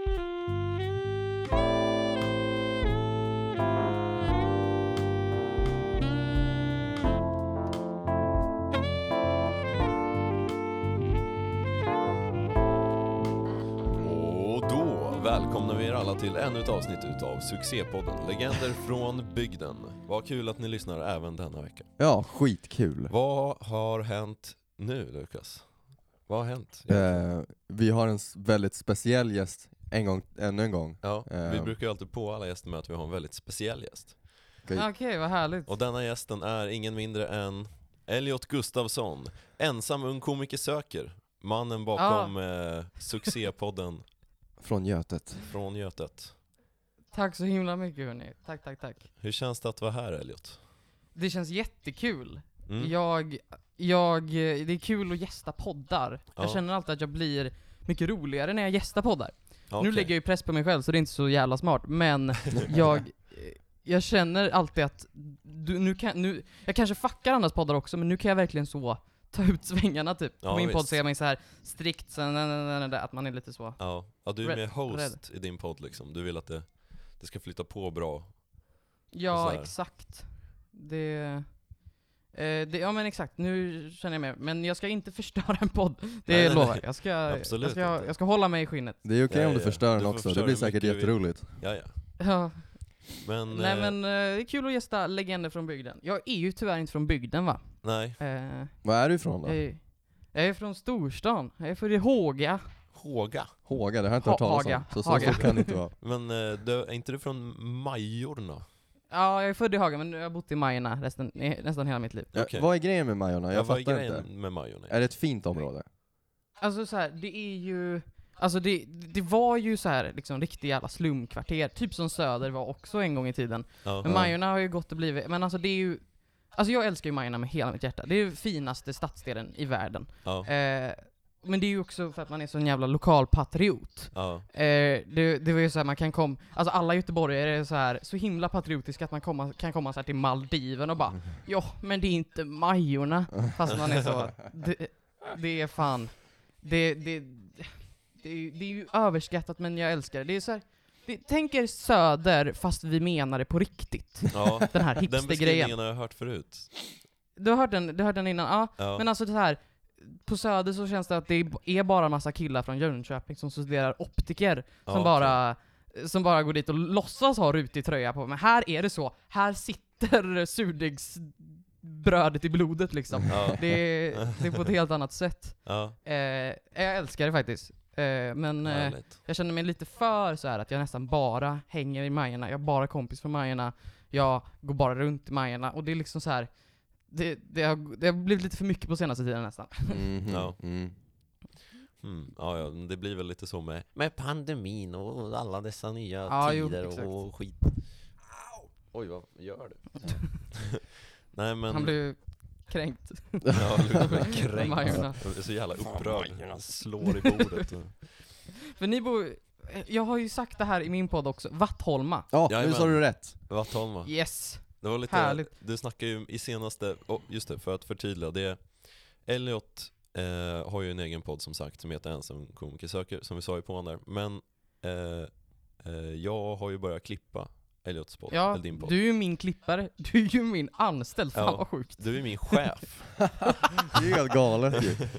Och då välkomnar vi er alla till ännu ett avsnitt utav succépodden Legender från bygden. Vad kul att ni lyssnar även denna vecka. Ja, skitkul. Vad har hänt nu Lukas? Vad har hänt? Eh, vi har en s- väldigt speciell gäst en gång, ännu en gång. Ja, vi eh. brukar ju alltid på alla gäster med att vi har en väldigt speciell gäst. Okej. Okej, vad härligt. Och denna gästen är ingen mindre än Elliot Gustafsson, ensam ung komiker söker, mannen bakom eh, succépodden Från Götet. Från Götet. Tack så himla mycket hörni. Tack, tack, tack. Hur känns det att vara här Elliot? Det känns jättekul. Mm. Jag, jag, det är kul att gästa poddar. Ja. Jag känner alltid att jag blir mycket roligare när jag gästar poddar. Okej. Nu lägger jag ju press på mig själv så det är inte så jävla smart, men jag, eh, jag känner alltid att, du, nu kan, nu, jag kanske fuckar andras poddar också, men nu kan jag verkligen så ta ut svängarna typ. Ja, på min podd visst. ser man ju så här strikt, så, na, na, na, na, na, att man är lite så. Ja, ja du är Rädd- mer host i din podd liksom. Du vill att det, det ska flytta på bra. Ja, så här. exakt. Det, eh, det... Ja men exakt, nu känner jag mig. Men jag ska inte förstöra en podd. Det Nej, nej, lovar nej. jag. Jag ska, Absolut jag, ska, inte. jag ska hålla mig i skinnet. Det är okej Ja, om du ja, ja. förstör Du den får också, förstöra det blir hur mycket säkert du vill. jätteroligt. Ja, ja. Ja. Men, Nej eh, men eh, det är kul att gästa legender från bygden. Jag är ju tyvärr inte från bygden va? nej. Eh, Var är du ifrån jag, då? är, jag är från storstan. Jag är från Håga. Håga. Håga, det har jag inte hört Ha- talas om. Haga, Så, så, Haga. så kan det inte vara. Men eh, du, är inte du från Majorna? Ja, jag är född i Haga men jag har bott i Majorna resten, eh, nästan hela mitt liv. Ja, Okej. Vad är grejen med Majorna? Jag vad är fattar grejen inte. med Majorna? Är det ett fint område? Alltså så här, det är ju Alltså det, det var ju så här liksom riktigt jävla slumkvarter, typ som Söder var också en gång i tiden. Ja. Men Ja. Majorna har ju gått och blivit, men alltså det är ju Alltså jag älskar ju Majorna med hela mitt hjärta, det är den finaste stadsdelen i världen. Ja. Eh, men det är ju också för att man är sån jävla lokalpatriot. Ja. Eh, det, det var ju så här, man kan komma, alltså alla göteborgare är så här så himla patriotiska att man komma, kan komma så här till Maldiven och bara Ja, men det är inte Majorna. Fast man är så, det, det är fan, det, det, det, är ju- det är ju överskattat men jag älskar det. Det är så här, det, tänk er söder fast vi menar det på riktigt. ja. Den här Den hipstergrejen. beskrivningen har jag hört förut. Du har hört den, du har hört den innan? Ja. Ja. Men alltså det här, på Söder så känns det att det är bara en massa killar från Jönköping som studerar optiker, Ja, som, bara, som bara går dit och låtsas ha rutig tröja på. Men här är det så, här sitter surdegsbrödet i blodet liksom. Ja. Det, är- det är på ett helt annat sätt. Ja. Eh, jag älskar det faktiskt. Eh, men eh, Härligt. jag känner mig lite för så här att jag nästan bara hänger i Majorna, jag har bara kompis från Majorna, jag går bara runt i Majorna och det är liksom så här. Det, det, har, det har blivit lite för mycket på senaste tiden nästan. Mhm, Ja. mm. Mm. Ja, ja, men det blir väl lite så med, med pandemin och alla dessa nya Ja, jo, tider exakt. och, och skit. Au! Oj, vad gör du? Nej men... Han blev kränkt. Ja, Lukas blev kränkt. Majorna. Jag är så jävla upprörd. Slår i bordet. För ni bor... Jag har ju sagt det här i min podd också, Vattholma. Ja, nu Jajamän. sa du rätt. Vattholma. Yes! Det var lite, Härligt. du snackade ju i senaste, oh, just det, för att förtydliga det Elliot eh, har ju en egen podd som sagt som heter Ensam komiker söker, som vi sa i på där Men eh, eh, jag har ju börjat klippa Elliots podd, Ja, eller din podd du är ju min klippare, du är ju min anställd, fan Ja. vad sjukt. Du är min chef! Det är ju helt galet ju.